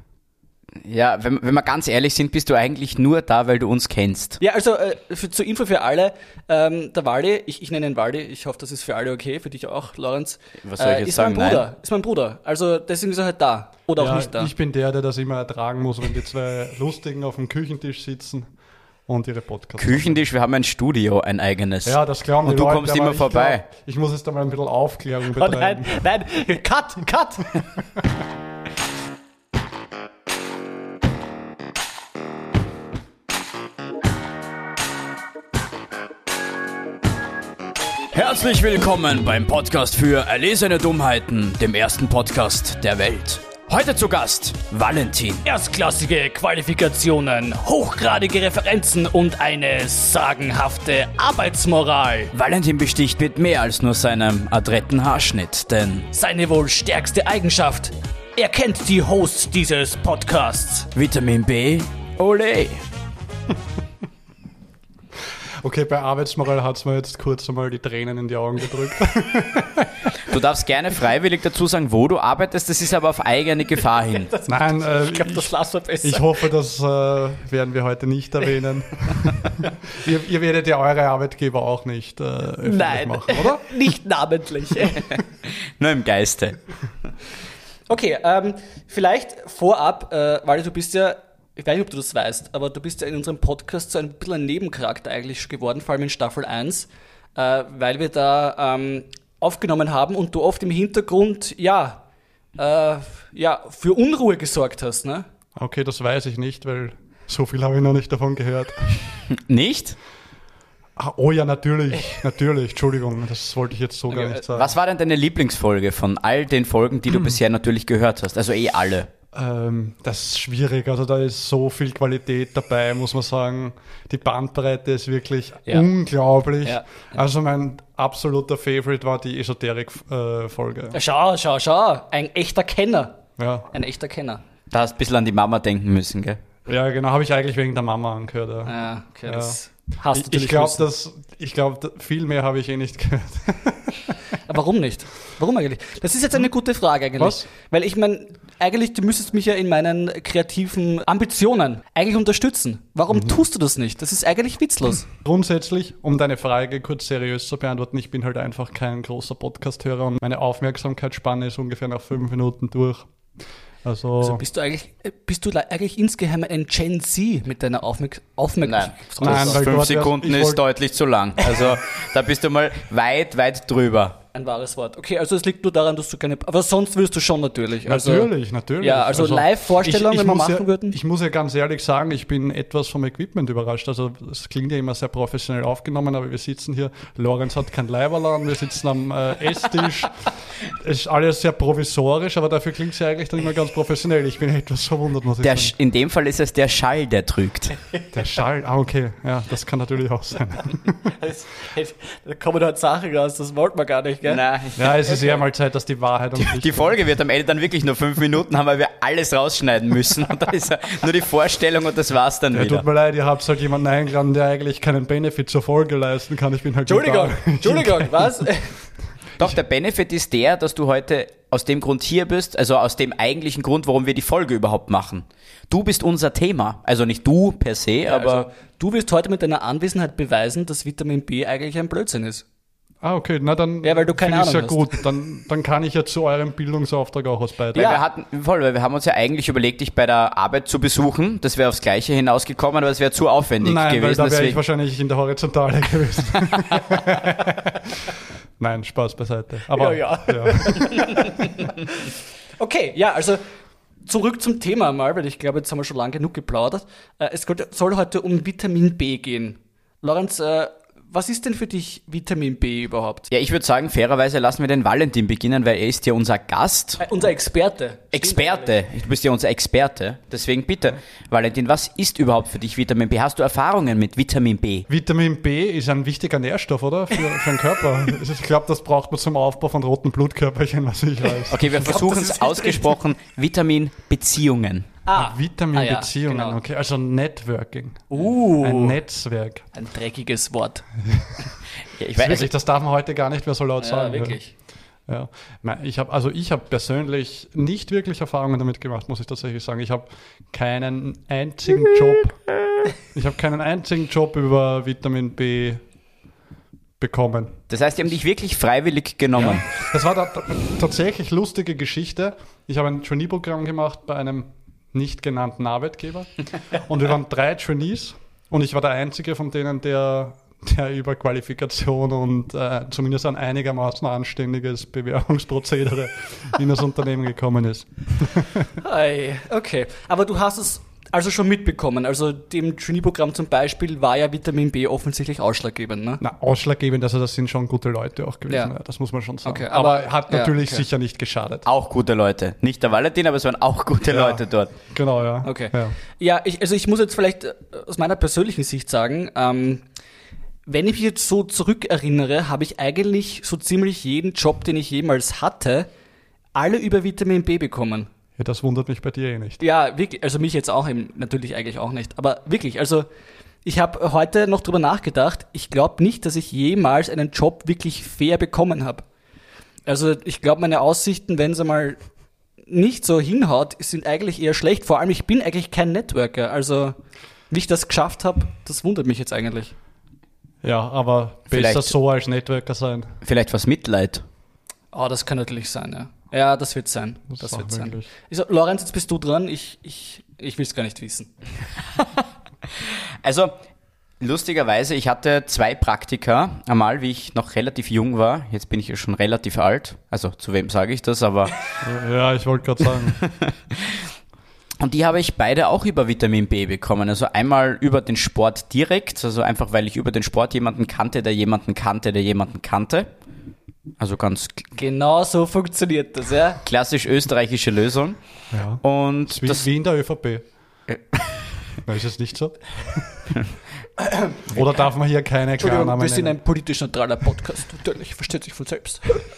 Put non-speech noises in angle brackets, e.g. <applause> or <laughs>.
Ja, wenn, wenn wir ganz ehrlich sind, bist du eigentlich nur da, weil du uns kennst. Ja, also äh, für, zur Info für alle, ähm, der Wally, ich, ich nenne ihn Wally, ich hoffe, das ist für alle okay, für dich auch, Lorenz. Was soll ich jetzt ist sagen? mein Bruder, ist mein Bruder. Also deswegen ist er halt da. Oder auch ja, nicht da. Ich bin der, der das immer ertragen muss, wenn die zwei <laughs> Lustigen auf dem Küchentisch sitzen und ihre Podcasts. Küchentisch, wir haben ein Studio, ein eigenes. Ja, das glauben Und die du Leute, kommst immer ich vorbei. Glaub, ich muss jetzt da mal ein bisschen Aufklärung Oh nein, betreiben. nein, cut, cut! <laughs> Herzlich willkommen beim Podcast für erlesene Dummheiten, dem ersten Podcast der Welt. Heute zu Gast Valentin. Erstklassige Qualifikationen, hochgradige Referenzen und eine sagenhafte Arbeitsmoral. Valentin besticht mit mehr als nur seinem adretten Haarschnitt, denn Seine wohl stärkste Eigenschaft. Er kennt die Hosts dieses Podcasts. Vitamin B, ole. <laughs> Okay, bei Arbeitsmoral hat es mir jetzt kurz einmal die Tränen in die Augen gedrückt. <laughs> Du darfst gerne freiwillig dazu sagen, wo du arbeitest, das ist aber auf eigene Gefahr hin. <laughs> Nein, äh, Ich glaube, das lassen wir besser. ich hoffe, das äh, werden wir heute nicht erwähnen. <laughs> ihr, ihr werdet ja eure Arbeitgeber auch nicht äh, öffentlich Nein, machen, oder? nicht namentlich. Nur im Geiste. Okay, ähm, vielleicht vorab, äh, weil du bist ja, ich weiß nicht, ob du das weißt, aber du bist ja in unserem Podcast so ein bisschen ein Nebencharakter eigentlich geworden, vor allem in Staffel 1, äh, weil wir da ähm, aufgenommen haben und du oft im Hintergrund, ja, äh, ja, für Unruhe gesorgt hast, ne? Okay, das weiß ich nicht, weil so viel habe ich noch nicht davon gehört. <laughs> Nicht? Ah, oh ja, natürlich, natürlich. Entschuldigung, das wollte ich jetzt so gar nicht sagen. Was war denn deine Lieblingsfolge von all den Folgen, die du <clears throat> bisher natürlich gehört hast? Also eh alle. Ähm, das ist schwierig. Also da ist so viel Qualität dabei, muss man sagen. Die Bandbreite ist wirklich Ja. unglaublich. Ja. Also mein absoluter Favorite war die Esoterik-Folge. Schau, schau, schau, ein echter Kenner. ja. Ein echter Kenner. Da hast du ein bisschen an die Mama denken müssen, gell? ja, genau, habe ich eigentlich wegen der Mama angehört. Ja. Ja, okay, Ja. das hast du Ich, natürlich ich glaube, dass ich glaube, viel mehr habe ich eh nicht gehört. Aber <laughs> Warum nicht? Warum eigentlich? Das ist jetzt eine gute Frage eigentlich. Was? Weil ich meine, eigentlich, du müsstest mich ja in meinen kreativen Ambitionen eigentlich unterstützen. Warum Mhm. tust du das nicht? Das ist eigentlich witzlos. Grundsätzlich, um deine Frage kurz seriös zu beantworten, ich bin halt einfach kein großer Podcast-Hörer und meine Aufmerksamkeitsspanne ist ungefähr nach fünf Minuten durch. Also, Also bist du eigentlich, äh, bist du eigentlich insgeheim ein Gen Z mit deiner Aufmerk Aufmerksamkeit? Nein, weil fünf Sekunden ist deutlich zu lang. Also da bist du mal weit, weit drüber. Ein wahres Wort. Okay, also es liegt nur daran, dass du keine. Aber sonst willst du schon natürlich. Also, Natürlich, natürlich. Ja, also, Live-Vorstellung, ich- ich wenn wir muss machen ja, würden. Ich muss ja ganz ehrlich sagen, ich bin etwas vom Equipment überrascht. Also es klingt ja immer sehr professionell aufgenommen, aber wir sitzen hier, Lorenz hat kein Leiberl an, wir sitzen am äh, Esstisch. es ist alles sehr provisorisch, aber dafür klingt es ja eigentlich dann immer ganz professionell. Ich bin etwas verwundert, muss ich Der, sagen. In dem Fall ist es der Schall, der trügt. Der Schall, ah okay, ja, das kann natürlich auch sein. <laughs> Da kommen halt Sachen raus, das wollten wir gar nicht, gell? Nein. Ja, es ist eher mal Zeit, dass die Wahrheit am Licht Die Folge wird am Ende dann wirklich nur fünf Minuten haben, weil wir alles rausschneiden müssen. Und dann ist ja nur die Vorstellung und das war's dann Ja, wieder. tut mir leid, ihr habt halt jemanden eingeladen, der eigentlich keinen Benefit zur Folge leisten kann. Ich bin halt Entschuldigung, <laughs> Entschuldigung, was? Doch, der Benefit ist der, dass du heute aus dem Grund hier bist, also aus dem eigentlichen Grund, warum wir die Folge überhaupt machen. Du bist unser Thema. Also nicht du per se, aber also, du willst heute mit deiner Anwesenheit beweisen, dass Vitamin B eigentlich ein Blödsinn ist. Ah, okay, na dann Ja, weil du keine ich's ja Ahnung gut. Dann, dann kann ich ja zu eurem Bildungsauftrag auch was beitragen. Weil Ja. wir hatten, voll, weil wir haben uns ja eigentlich überlegt, dich bei der Arbeit zu besuchen. Das wäre aufs Gleiche hinausgekommen, aber es wäre zu aufwendig Nein, weil gewesen. da wäre ich deswegen- wahrscheinlich in der Horizontale <laughs> gewesen. Nein, Spaß beiseite. Aber Ja, <laughs> Okay, ja, also zurück zum Thema mal, weil ich glaube, jetzt haben wir schon lange genug geplaudert. Äh, Es soll- soll heute um Vitamin B gehen. Lorenz, äh, was ist denn für dich Vitamin B überhaupt? ja, ich würde sagen, fairerweise lassen wir den Valentin beginnen, weil er ist ja unser Gast. Äh, Unser Experte. Experte. Du bist ja unser Experte. Deswegen bitte, Valentin, was ist überhaupt für dich Vitamin B? Hast du Erfahrungen mit Vitamin B? Vitamin B ist ein wichtiger Nährstoff, oder? Für, für den Körper. <laughs> Also Ich glaube, das braucht man zum Aufbau von roten Blutkörperchen, was ich weiß. Okay, wir versuchen es ausgesprochen. Vitamin Beziehungen. Ah, Vitaminbeziehungen, ah ja, genau. okay, also Networking. Uh, Ein ein, Netzwerk. dreckiges Wort. <laughs> Ja, ich weiß, also, Wirklich, das darf man heute gar nicht mehr so laut Ja, sagen. wirklich. Ja, ich habe also ich habe persönlich nicht wirklich Erfahrungen damit gemacht, muss ich tatsächlich sagen. Ich habe keinen einzigen Job, ich habe keinen einzigen Job über Vitamin B bekommen. das heißt, die haben dich wirklich freiwillig genommen. Das war da, da, tatsächlich lustige Geschichte. Ich habe ein Trainee-Programm gemacht bei einem nicht genannten Arbeitgeber und wir waren drei Trainees und ich war der einzige von denen, der der über Qualifikation und äh, zumindest ein einigermaßen anständiges Bewerbungsprozedere in das Unternehmen gekommen ist. Ei, okay. Aber du hast es also schon mitbekommen. Also dem Trainee-Programm zum Beispiel war ja Vitamin B offensichtlich ausschlaggebend, ne? Na, ausschlaggebend, also das sind schon gute Leute auch gewesen, Ja. ja. das muss man schon sagen. Okay, aber, aber- hat ja, natürlich okay. sicher nicht geschadet. Auch gute Leute. Nicht der Valentin, aber es waren auch gute Ja. Leute dort. Genau, ja. Okay. Ja. Ja, ich, also ich muss jetzt vielleicht äh, aus meiner persönlichen Sicht sagen, ähm, wenn ich mich jetzt so zurückerinnere, habe ich eigentlich so ziemlich jeden Job, den ich jemals hatte, alle über Vitamin B bekommen. Ja, das wundert mich bei dir eh nicht. Ja, wirklich, also mich jetzt auch eben, natürlich eigentlich auch nicht, aber wirklich, also ich habe heute noch drüber nachgedacht, ich glaube nicht, dass ich jemals einen Job wirklich fair bekommen habe. Also ich glaube, meine Aussichten, wenn es einmal nicht so hinhaut, sind eigentlich eher schlecht. Vor allem, ich bin eigentlich kein Networker. Also, wie ich das geschafft habe, das wundert mich jetzt eigentlich. Ja, aber Vielleicht- besser so als Networker sein. Vielleicht was Mitleid. Oh, das kann natürlich sein, ja. Ja, das wird sein. Das, auch wird sein. so, Lorenz, jetzt bist du dran. Ich, ich, ich will es gar nicht wissen. <laughs> Also, lustigerweise, ich hatte zwei Praktika. Einmal, wie ich noch relativ jung war. Jetzt bin ich ja schon relativ alt. Also, zu wem sage ich das? Aber. <laughs> Ja, ich wollte gerade sagen. <laughs> Und die habe ich beide auch über Vitamin B bekommen. Also einmal über den Sport direkt, also einfach weil ich über den Sport jemanden kannte, der jemanden kannte, der jemanden kannte. Also ganz Genau so funktioniert das, ja. klassisch österreichische Lösung. Ja. Und Wie, das, wie in der ÖVP. <laughs> Ist es nicht so? <laughs> Oder darf man hier keine Klarnamen wir sind ein politisch neutraler Podcast. Natürlich, versteht sich von selbst.